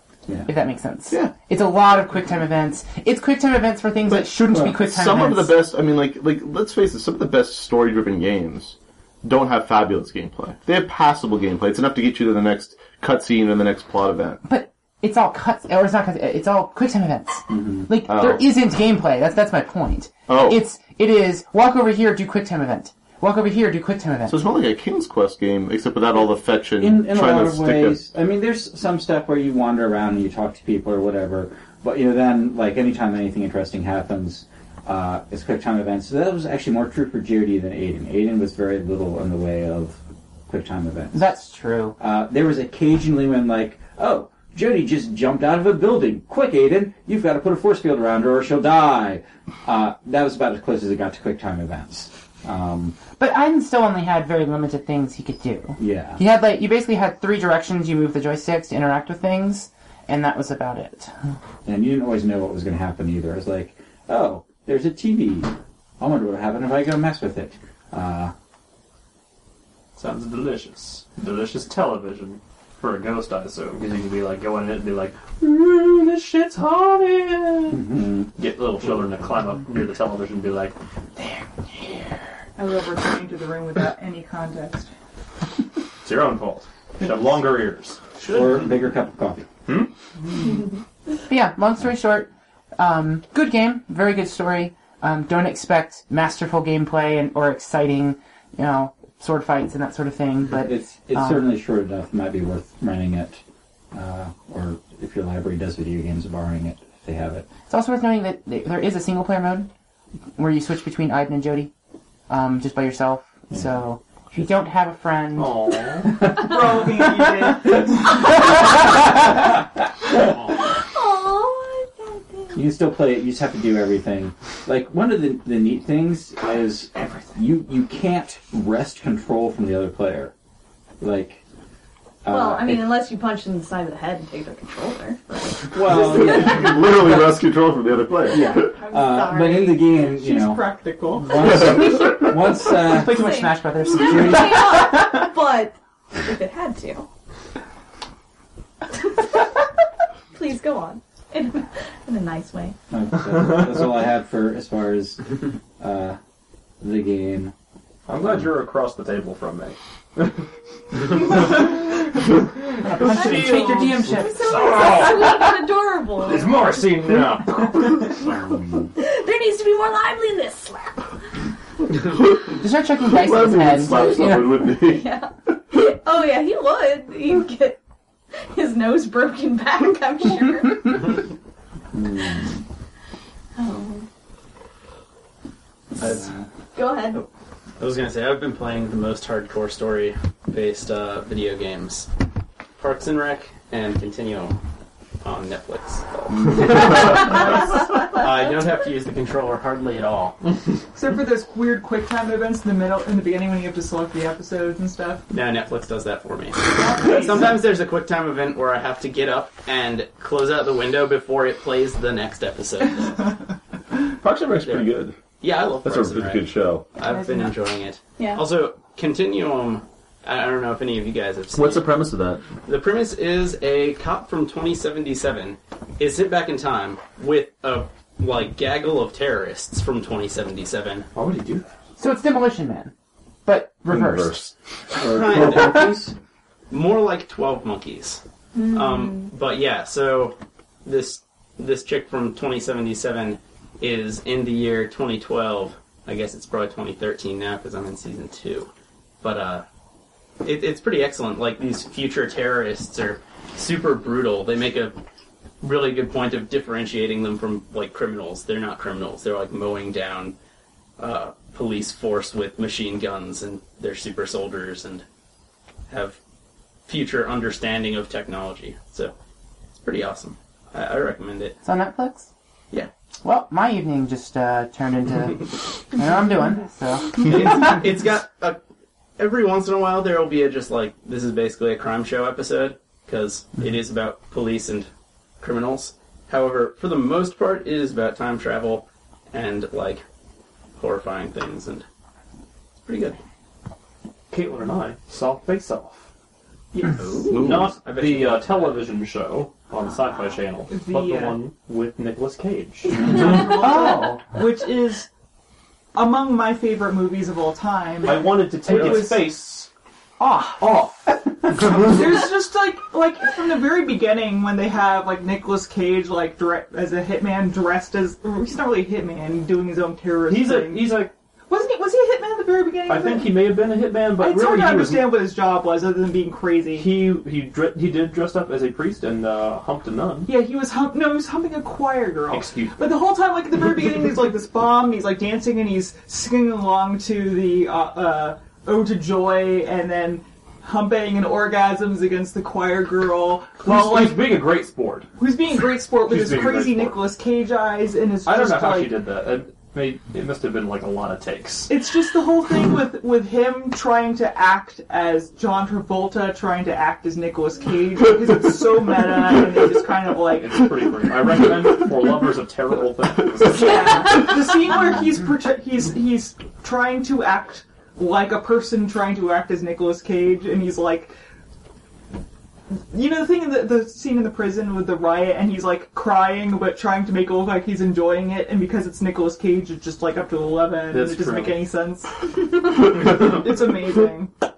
Yeah. If that makes sense. Yeah. It's a lot of quick time events. It's quick time events for things that shouldn't be quick time Some of events. the best, I mean, like, like let's face it, some of the best story driven games don't have fabulous gameplay. They have passable gameplay. It's enough to get you to the next cutscene or the next plot event. But it's all cuts, or it's not cuts. It's all quick time events. Like there isn't gameplay. That's that's my point. Mm-hmm. Oh. it's it is walk over here, do quick time event. Walk over here, do quick time event. So it's more like a King's Quest game, except without all the fetch and in, in a trying lot to of stick ways. I mean, there's some stuff where you wander around and you talk to people or whatever, but you know, then like anytime anything interesting happens, uh, it's quick time events. So that was actually more true for Jody than Aiden. Aiden was very little in the way of quick time events. that's true. Uh, there was occasionally when like, oh, Jody just jumped out of a building. Quick, Aiden, you've got to put a force field around her or she'll die. Uh, that was about as close as it got to quick time events. Um, But Aiden still only had very limited things he could do. yeah. He had like you basically had three directions you moved the joysticks to interact with things, and that was about it. And you didn't always know what was going to happen either. It was like, oh, there's a TV. I wonder what would happen if I go mess with it. Uh, Sounds delicious. Delicious television. For a ghost, I assume. Because you could be like, going in it and be like, Ooh, this shit's hot in. mhm. Get little children to climb up near the television and be like, I love returning to the room without any context. it's your own fault. You should have longer ears. Or a bigger cup of coffee. But yeah, long story short, um, good game, very good story. Um, don't expect masterful gameplay and or exciting, you know, sword fights and that sort of thing. But It's it's Um, certainly short enough. Might be worth renting it, uh, or if your library does video games, borrowing it if they have it. It's also worth noting that th- there is a single player mode where you switch between Aiden and Jody, um, just by yourself. So if you don't have a friend, Aww. Bro, being eaten. Oh, I You can still play it. You just have to do everything. Like one of the, the neat things is you you can't wrest control from the other player. Like, uh, Well, I mean, it- unless you punch them in the side of the head and take their controller. But well, yeah, Literally wrest control from the other player. yeah. I'm Uh, sorry. but in the game, you She's know, practical. once once uh, play too much Smash Brothers. This would pay off, but if it had to. Please go on. In, in a nice way. Uh, that- That's all I had for as far as uh, the game. I'm glad you're across the table from me. Punch him, Take your DM They're ship. so sweet and adorable. There's more scene now. Um, There needs to be more liveliness. Slap. Just start chucking dice Well, we in his would head. slap you know. someone, wouldn't he? Yeah. Oh yeah, he would. He'd get his nose broken back. I'm sure. oh. uh, Go ahead. I was gonna say I've been playing the most hardcore story-based uh, video games, Parks and Rec and Continuum on Netflix. I don't have to use the controller hardly at all. Except for those weird quick time events in the middle, in the beginning when you have to select the episodes and stuff. Now Netflix does that for me. Sometimes there's a quick time event where I have to get up and close out the window before it plays the next episode. Parks and Rec's pretty good. Yeah, I love That's Parks a and really Rec. good show. I've been enjoying it. Yeah. Also, Continuum. I I don't know if any of you guys have seen. What's it. the premise of that? The premise is a cop from 2077 is sent back in time with a like gaggle of terrorists from 2077. Why would he do that? So it's Demolition Man, but reversed. Or Kinda. Twelve Monkeys? More like 12 monkeys. Um, but yeah, so this this chick from 2077 is in the year 2012. I guess it's probably 2013 now because I'm in season two. But uh, it, it's pretty excellent. Like these future terrorists are super brutal. They make a really good point of differentiating them from like criminals. They're not criminals. They're like mowing down uh, police force with machine guns, and they're super soldiers and have future understanding of technology. So it's pretty awesome. I, I recommend it. It's on Netflix. Yeah. Well, my evening just uh, turned into I know what I'm doing. So it's, it's got a, every once in a while there will be a just like this is basically a crime show episode because it is about police and criminals. However, for the most part, it is about time travel and like horrifying things, and it's pretty good. Caitlin and I saw Face Off. Yes. Not I bet the you- uh, television show on the Sci-Fi Channel, The, but the uh, one with Nicolas Cage. oh, Which is among my favorite movies of all time. I wanted to take It its was- face Ah. off. There's just like like from the very beginning when they have like Nicolas Cage like dre- as a hitman dressed as or he's not really a hitman doing his own terrorist He's a thing. he's a. Wasn't he was he a hitman at the very beginning? I of think it? he may have been a hitman, but I don't really he was understand what his job was other than being crazy. he he dre- he did dress up as a priest and uh, humped a nun. yeah, he was hump no, he was humping a choir girl. Excuse me. But the whole time, like at the very beginning, he's like this bomb. and He's like dancing and he's singing along to the uh, uh, "Ode to Joy" and then humping and orgasms against the choir girl. Well, Well, like like being a great sport. who's being a great sport with She's his being a great crazy sport. Nicolas Cage eyes and his. I don't just know how like, she did that. Uh, They, it must have been like a lot of takes. It's just the whole thing with with him trying to act as John Travolta, trying to act as Nicolas Cage because it's so meta and they just kind of like. It's pretty great. I recommend it for lovers of terrible things. Yeah, the scene where he's prote- he's he's trying to act like a person trying to act as Nicolas Cage, and he's like, you know, the thing in the, the scene in the prison with the riot, and he's like crying but trying to make it look like he's enjoying it, and because it's Nicolas Cage, it's just like up to eleven, and That's it doesn't true. make any sense. it's amazing.